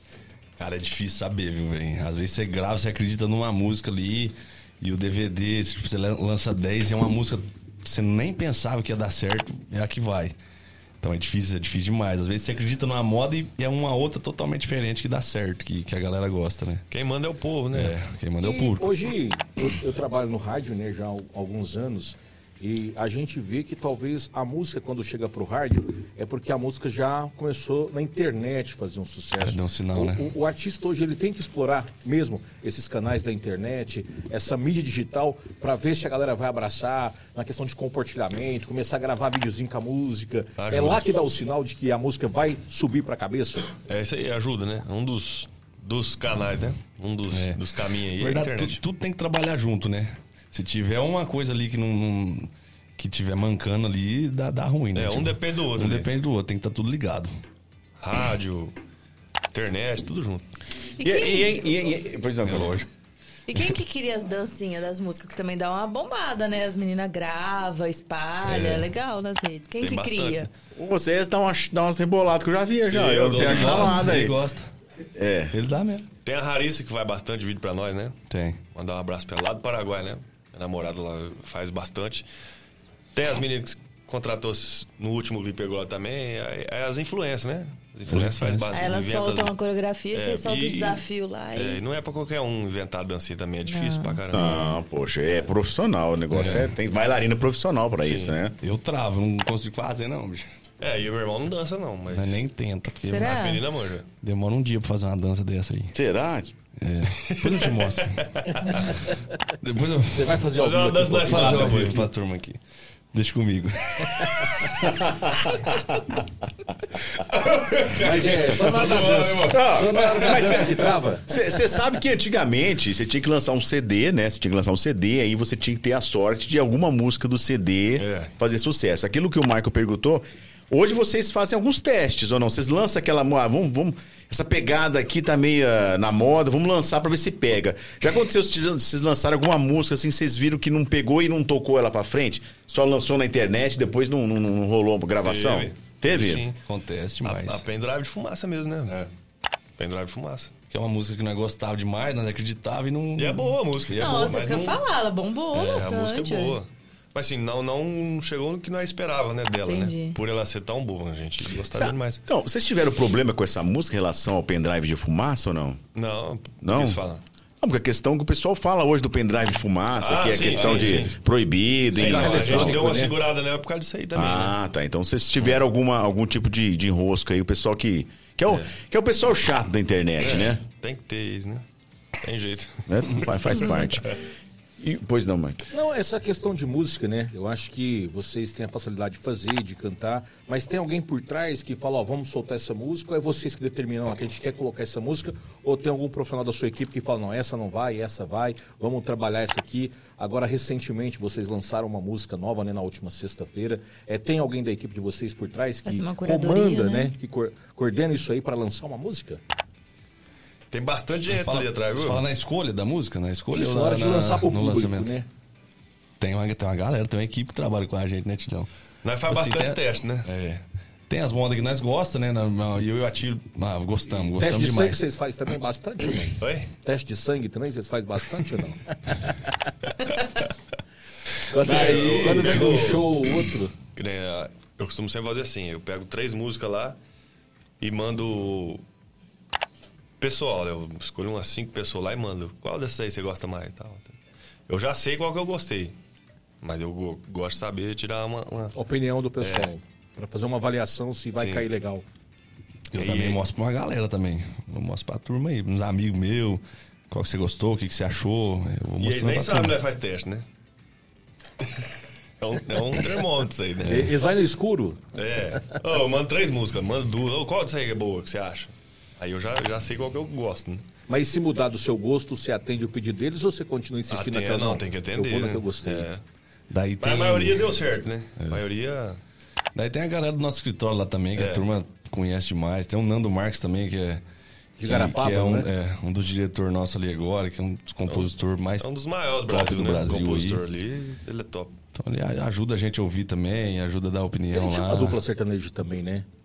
Cara, é difícil saber, viu, velho? Às vezes você grava, você acredita numa música ali e o DVD, tipo, você lan- lança 10 e é uma música que você nem pensava que ia dar certo, é a que vai. Então é difícil, é difícil demais. Às vezes você acredita numa moda e e é uma outra totalmente diferente que dá certo, que, que a galera gosta, né? Quem manda é o povo, né? É, quem manda é o E público. Hoje eu, eu trabalho no rádio, né, já há al- alguns anos, e a gente vê que talvez a música quando chega pro rádio é porque a música já começou na internet a fazer um sucesso. É, dá um sinal, o, né? o- o artista hoje ele tem que explorar mesmo esses canais da internet, essa mídia digital para ver se a galera vai abraçar na questão de compartilhamento, começar a gravar videozinho com a música. Tá é Ajuda. lá que dá o sinal de que a música vai subir para a cabeça. É isso aí, ajuda, né? É Um dos, dos canais, né? Um dos, É. dos caminhos aí é a verdade, internet. tudo, tudo tem que trabalhar junto, né? Se tiver uma coisa ali que não. não- que tiver mancando ali, dá, dá ruim, né? É, um depende do outro, Um né? depende do outro, tem que estar tudo ligado. Rádio, internet, tudo junto. E E, e, quem, e, e, e, pois É não, pelo hoje. e quem que queria as dancinhas das músicas? Que também dá uma bombada, né? As meninas gravam, espalha, É. legal nas redes. Quem Tem que bastante. cria? Vocês dão umas, dão umas reboladas que eu já vi, já. Eu, tenho a chamada Ele aí. gosta. É. Ele dá mesmo. Tem a Rarissa que vai bastante vídeo pra nós, né? Tem. Mandar um abraço pra ela lá do Paraguai, né? Minha namorada lá faz bastante. Tem as meninas que contratou s- no último clipe agora também. aí- aí As influências, né? As influências faz bastante. Aí elas inventa as- soltam uma coreografia, É, vocês soltam e- o desafio lá. É, E... e não é pra qualquer um inventar a dancinha também, é difícil pra caramba. Ah, poxa, é profissional o negócio. É. tem bailarina profissional pra isso, né? Eu travo, não consigo fazer, não, bicho. É, e o meu irmão não dança não, mas... Mas é nem tenta, porque Será? As meninas manjam. demora um dia pra fazer uma dança dessa aí. Será? É. Depois eu te mostro. Depois eu. Você vai fazer Fazer uma alguma dança nós Vou dar fazemos um depois. vídeo pra turma aqui. Deixa comigo. Mas é só na hora Tá da dança, Ah, só na hora da dança que trava. Você sabe que antigamente você tinha que lançar um CD, né? Você tinha que lançar um CD, aí você tinha que ter a sorte de alguma música do CD É. fazer sucesso. Aquilo que o Michael perguntou, hoje vocês fazem alguns testes ou não? Vocês lançam aquela. mu- Ah, vamos, vamos, essa pegada aqui tá meio ah, na moda, vamos lançar pra ver se pega. Já aconteceu se vocês lançaram alguma música assim, vocês viram que não pegou e não tocou ela pra frente? Só lançou na internet, depois não, não, não rolou a gravação? Teve. Teve? Sim. Acontece demais. A, a pendrive de fumaça mesmo, né? Pendrive de fumaça. Que é uma música que nós gostava demais, nós acreditava e não. E é boa a música. e é boa, Nossa, mas isso que eu não- falar, ela bombou É, a bastante. música é boa. Mas assim, não, não chegou no que nós esperávamos, né, dela, Entendi. né? Por ela ser tão boa, a gente gostaria Tá. demais. Então, vocês tiveram problema com essa música em relação ao pendrive de fumaça ou não? Não, Não? Eles falam. Não, porque a questão que o pessoal fala hoje do pendrive de fumaça, Ah, que é sim, questão sim, de sim. proibido. Sim, e não, a gente deu uma né? segurada né, por causa disso aí também, né? Ah, tá. Então vocês tiveram alguma, algum tipo de, de enrosco aí, o pessoal que. Que é o, que é o pessoal chato da É. internet, né? Tem que ter isso, né? Tipo Tem jeito. né? Fa- Faz parte. E- pois não, Mike. Não, essa questão de música, né? Eu acho que vocês têm a facilidade de fazer, de cantar, mas tem alguém por trás que fala, ó, vamos soltar essa música, ou é vocês que determinam, ó, que a gente quer colocar essa música, ou tem algum profissional da sua equipe que fala, não, essa não vai, essa vai, vamos trabalhar essa aqui. Agora, recentemente, vocês lançaram uma música nova, né, na última sexta-feira. É, tem alguém da equipe de vocês por trás que Faz uma curadoria, comanda, né? né? Que cor- coordena isso aí para lançar uma música? Tem bastante gente Fala, ali atrás, você viu? fala na escolha da música? Na escolha Isso, ou na hora de lançar pro no público, lançamento? né? Tem uma, tem uma galera, tem uma equipe que trabalha com a gente, né, Tilhão? Nós faz bastante teste, né? É. Tem as modas que nós gostamos, né? na- na- Eu e o Atilho, ah, gostamos, gostamos Teste de sangue que demais. vocês fazem também bastante, ou não? Oi? Teste de sangue também, vocês fazem bastante ou não? Aí, quando vem pegou. um show ou outro, Que nem, ah, Eu costumo sempre fazer assim, eu pego três músicas lá e mando. Pessoal, né? eu escolho umas cinco pessoas lá e mando. Qual dessas aí você gosta mais? e Tal. Eu já sei qual que eu gostei. Mas eu go- gosto de saber tirar uma. uma- a opinião do pessoal. Pra fazer uma avaliação se vai É. Sim. cair legal. Eu E também aí? mostro pra uma galera também. Eu mostro pra turma aí, uns amigos meus, qual que você gostou, o que, que você achou. Eu vou E eles né? mostrando pra turma. nem sabem, né? Faz teste, né? É um, é um termômetro isso aí, né? Eles vai no escuro. É. Ô, eu mando três músicas, mando duas. Ô, qual disso aí que é boa que você acha? Aí eu já, já sei qual que eu gosto, né? Mas se mudar do seu gosto, você atende o pedido deles ou você continua insistindo Atendo, naquela? não, Ah, tem que atender, Eu vou na né? que eu gostei. É. Daí Mas tem... É. a maioria deu certo, né? A maioria. Daí tem a galera do nosso escritório lá também, que É. a turma conhece demais. Tem o Nando Marques também, que é. De que- Garapaba, que é um, né? é, um dos diretores nossos ali agora, que é um dos compositores mais. É um dos maiores do top Brasil, do né? Brasil o compositor aí. ali, ele é top. Então ele a- ajuda a gente a ouvir também, ajuda a dar opinião Ele tinha lá. uma dupla sertaneja também, né?